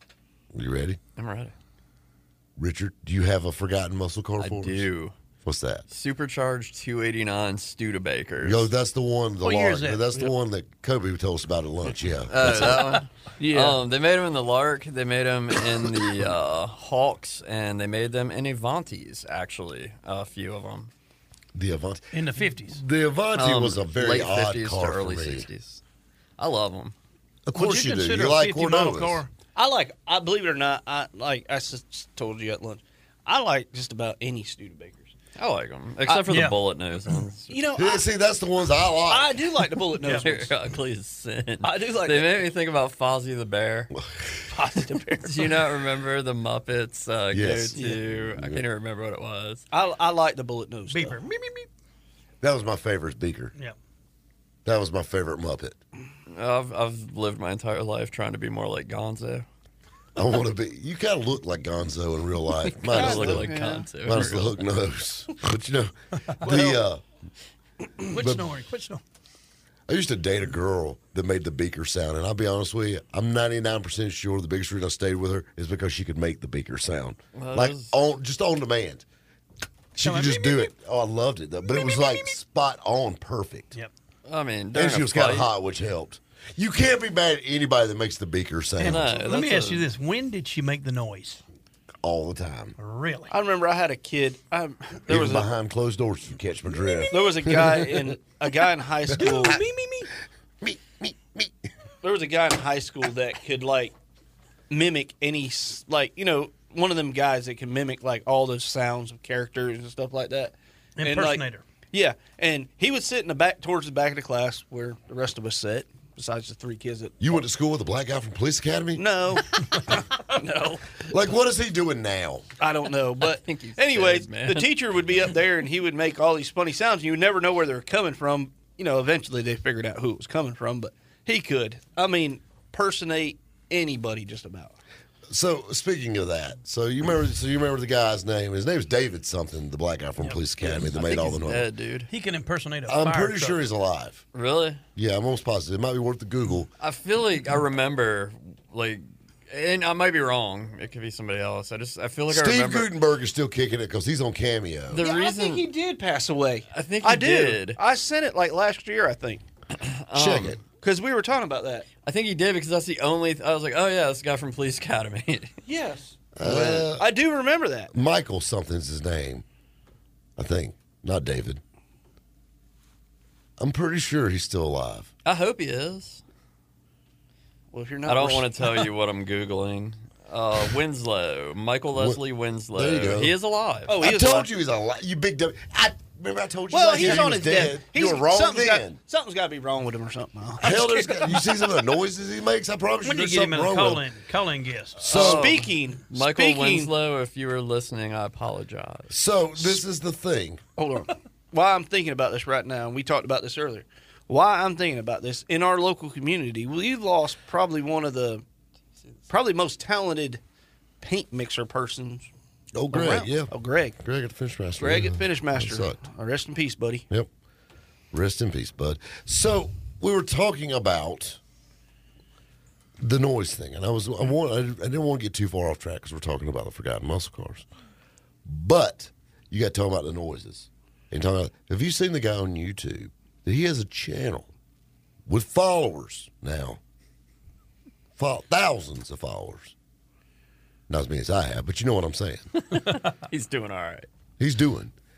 You ready? I'm ready. Richard, do you have a forgotten muscle car I for us? do. What's that? Supercharged 289 Studebaker. Yo, that's the one, the What year Lark. is that? That's the one that Kobe told us about at lunch. Yeah. Oh, that one? Um, they made them in the Lark. They made them in the uh, Hawks, and they made them in Avantis. Actually, a few of them. the Avanti. In the 50s. The Avanti Um, was a very late odd 50s car to early for me. 60s. I love them. Of course Would you, you, do. consider You a like 50 model Cordovas. car? I like. I believe it or not. I like. I s- told you at lunch. I like just about any Studebakers. I like them, except for the yeah. bullet nose ones. You know, Yeah, I, see, that's the ones I like. I do like the bullet nose They're ones. ugly as sin. I do like They that. made me think about Fozzie the Bear. Positive air. Do you not remember the Muppets uh, Yes. go to? I can't even remember what it was. I, I like the bullet nose. Beeper. stuff. Meep, meep, that was my favorite Beaker. meep. Yeah. That was my favorite Muppet. I've, I've lived my entire life trying to be more like Gonzo. I want to be. You kind of look like Gonzo in real life. I Minus just look the, like Gonzo. minus the hook nose. But you know, the uh, Quit snoring. Quit snoring. I used to date a girl that made the beaker sound, and I'll be honest with you, I'm 99% sure the biggest reason I stayed with her is because she could make the beaker sound, Well, like those- on just on demand. She Come could on, just beep, do beep, it. Oh, I loved it though, but it was like spot on perfect. Yep. I mean, during And she a was kind fight- of hot, which helped. You can't be mad at anybody that makes the beaker sound No, Let me that's ask a- you this: When did she make the noise? all the time. Really? I remember I had a kid. I, there Even was a, behind closed doors from Catch My Drift. there was a guy in a guy in high school. me, me, me. there was a guy in high school that could like mimic any s- like you know one of them guys that can mimic like all those sounds of characters and stuff like that. And, like, Impersonator. yeah, and he would sit in the back towards the back of the class where the rest of us sat, besides the three kids that. You went to school with a black guy from Police Academy? No, no, Like, what is he doing now? I don't know. But think he's anyways, dead, man. the teacher would be up there and he would make all these funny sounds. and You would never know where they were coming from. You know, eventually they figured out who it was coming from, but he could. I mean, personate anybody just about. So speaking of that, so you remember, so you remember the guy's name? His name's David something, the black guy from Police Academy that I made think all he's the noise. dead, dude. He can impersonate a I'm fire pretty truck. sure he's alive. Really? Yeah, I'm almost positive. It might be worth the Google. I feel like I remember, like, and I might be wrong. It could be somebody else. I just I feel like I Steve remember. Gutenberg is still kicking it because he's on Cameo. The Yeah, I reason think he did pass away. I think I he do. did. I sent it like last year, I think, Check it. because we were talking about that. I think he did because that's the only. I was like, oh yeah, this guy from Police Academy. Yes, Uh, I do remember that. Michael something's his name, I think. Not David. I'm pretty sure he's still alive. I hope he is. Well, if you're not, I don't want to tell you what I'm googling. Uh, Winslow, Michael Leslie Winslow. There you go. He is alive. Oh, he I is told alive. you he's alive. You big dummy. I remember I told you. Well, last he's year he on was his death. You He's- were wrong something's got- then. something's got to be wrong with him or something. I'll- Hell, there's got- you see some of the noises he makes. I promise When you, did there's you get him in something a wrong with call-in him. call-in guest? So speaking, Michael speaking, Winslow, if you were listening, I apologize. So this is the thing. Hold on. Why I'm thinking about this right now, and we talked about this earlier. Why I'm thinking about this in our local community, we've lost probably one of the probably most talented paint mixer persons. Oh, Greg, around. yeah. Oh, Greg. Greg at the Finish Master. Greg yeah. at Finish Master. That sucked. Uh, Rest in peace, buddy. Yep. Rest in peace, bud. So we were talking about the noise thing, and I was I want I didn't want to get too far off track because we're talking about the forgotten muscle cars, but you got to talk about the noises and talking about. Have you seen the guy on YouTube? He has a channel with followers now, Fol- thousands of followers. Not as many as I have, but you know what I'm saying. He's doing all right. He's doing,